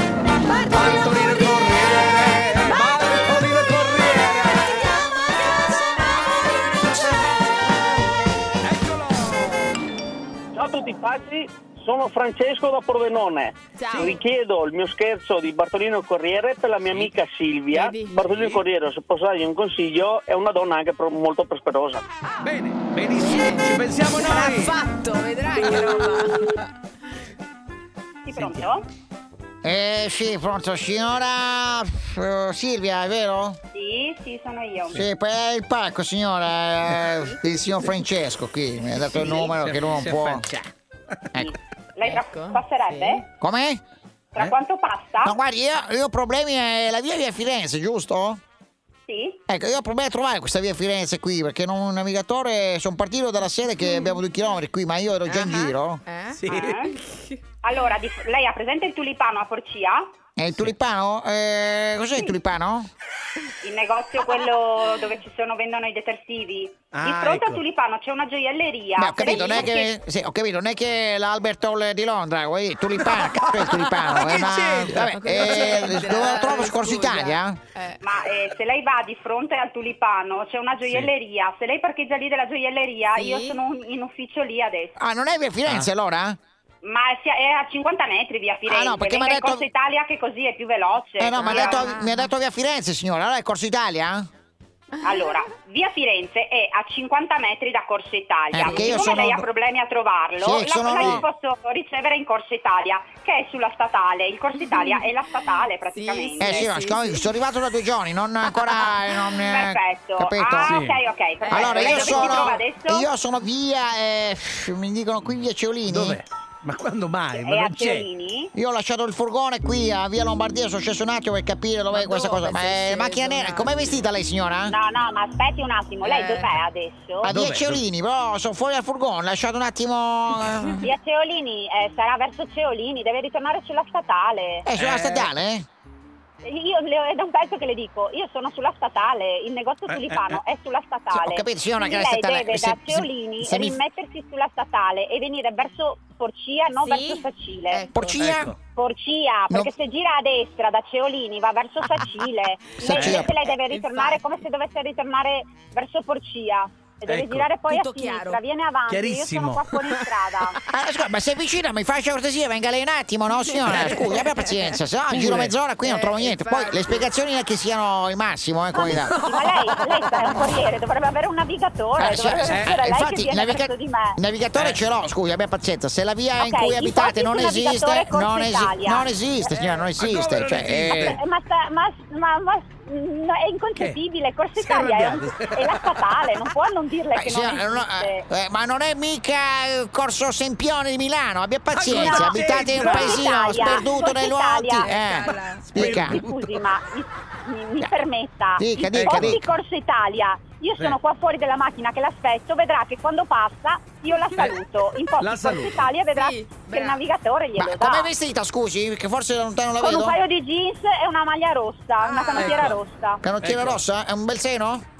Bartolino Bartolino Corriere! Bartolino Corriere! Eccolo! Ciao a tutti pazzi, sono Francesco da Pordenone. Ciao. Richiedo il mio scherzo di Bartolino Corriere per la mia amica Silvia. Vedi? Bartolino Corriere, se posso dargli un consiglio, è una donna anche pro- molto prosperosa. Bene, benissimo, ci pensiamo L'ha noi! fatto, vedrai che roba. Pronto? Eh sì, pronto, signora eh, Silvia, è vero? Sì, sì, sono io. Sì, poi è il pacco, signora, eh, il signor Francesco qui, mi ha dato il numero che non può. Ecco. Lei tra- Ecco, passerebbe? Com'è? Tra quanto passa? No, guardi, io, io ho problemi, eh, la via via Firenze, giusto? Sì. Ecco, io ho problemi a trovare questa via Firenze qui, perché non un navigatore, sono partito dalla sede che abbiamo due chilometri qui, ma io ero già in giro. Eh? Sì. Eh? Allora, di- lei ha presente il tulipano a Porcia? E il tulipano? Eh, cos'è il tulipano? Il negozio quello dove ci sono vendono i detersivi? di Ah, fronte ecco. al tulipano c'è una gioielleria. Beh, ho capito, non è Lei- che, sì, ho capito, non è che l'Albert Hall di Londra, vuoi dire, tulipano, cazzo è il tulipano, Ma che eh, c'entra? vabbè, Ma cosa c'entra? eh, dove lo trovo, Scorso Scusa. Italia? Eh. Ma eh, se lei va di fronte al tulipano c'è una gioielleria. Se lei parcheggia lì della gioielleria, Sì. io sono un- in ufficio lì adesso. Ah, non è via Firenze allora? Ma è, sia- è a 50 metri via Firenze. Ah, no, perché Venga mi ha in detto- Corso Italia che così è più veloce. Eh no, mi ha, Perché- detto, mi ha detto via Firenze signora, allora è Corso Italia? Allora, via Firenze è a 50 metri da Corso Italia. Eh, perché io Siccome sono- lei ha problemi a trovarlo, Sì, la, sono- la io posso ricevere in Corso Italia, che è sulla statale. Il Corso Italia è la statale praticamente. Eh sì, no, sì, siccome sì. sono arrivato da due giorni, non ancora... eh, non, eh, Perfetto. Capito? Ah, Sì. ok, ok. Perfetto. Allora Lei io dove si trova adesso? sono, io sono via, eh, mi dicono qui via Ceolini. Dov'è? Ma quando mai? Ma È a non c'è. Ciolini. Io ho lasciato il furgone qui a via Lombardia, sono sceso un attimo per capire dov'è Ma questa dove cosa. Ma sei è macchina sceso, nera, dai? com'è vestita lei signora? No, no, ma aspetti un attimo. Lei Eh. dov'è adesso? A Dov'è? via Ceolini, però sono fuori dal furgone, lasciate un attimo. eh. Via Ceolini, eh, sarà verso Ceolini, deve ritornare sulla statale. Eh, sulla Eh. statale? eh? Io le, è da un pezzo che le dico, io sono sulla statale, il negozio Eh, tulipano eh, eh. è sulla statale. Ho capito, signora, che Quindi lei la statale- deve se- da se- Ceolini se mi- rimettersi sulla statale e venire verso Porcia, non Sì? verso Sacile. Ecco. Porcia? Ecco. Porcia, perché No. Ah, se gira a destra da Ceolini va verso Sacile. Sacile. Lei, Eh, invece lei deve ritornare Infatti. come se dovesse ritornare verso Porcia. E deve Ecco. girare poi Tutto a sinistra, chiaro. viene avanti, Chiarissimo. io sono qua fuori strada. Ah, scusa, ma sei vicina, mi faccia cortesia, venga lei un attimo, no signora? Eh, Scusi, abbia pazienza, se no giro mezz'ora qui non Eh, trovo niente. Poi infatti. le spiegazioni non è che siano il massimo, eh, come Ah, dire. Sì, Ma lei, lei sta- è un corriere, dovrebbe avere un navigatore, Eh, dovrebbe sì, eh, essere lei che infatti, viene naviga- verso di me. il navigatore Eh. ce l'ho, scusi, abbia pazienza. Se la via in Ok, cui il abitate posto non sul esiste, navigatore Corso non, Italia. non esiste, signora, non come esiste. non cioè, esiste? eh, Ma, sta- ma, ma, ma- mm, no, è inconcepibile, Corso Si è Italia è, un- arrabbiata. è la statale, non può non dirle Beh, che eh, signora, non no, esiste. eh, eh, ma non è mica eh, Corso Sempione di Milano, abbia pazienza, cosa abitate in un c'entra? paesino Italia, sperduto Corso nei luoghi. Italia. Eh, Eh, spiega. Mi Scusi, ma mi, mi- mi permetta, Dica, il dica, posti dica. Corso Italia, io sono Eh. qua fuori della macchina che l'aspetto, vedrà che quando passa io la saluto. In posti La Corso saluto. Italia vedrà Sì, che il bravo. navigatore glielo Ma dà. com'è vestita, scusi? Che forse da lontano la Con un vedo. paio di jeans e una maglia rossa, Ah, una canottiera ecco. rossa. Canottiera Ecco. rossa? È un bel seno?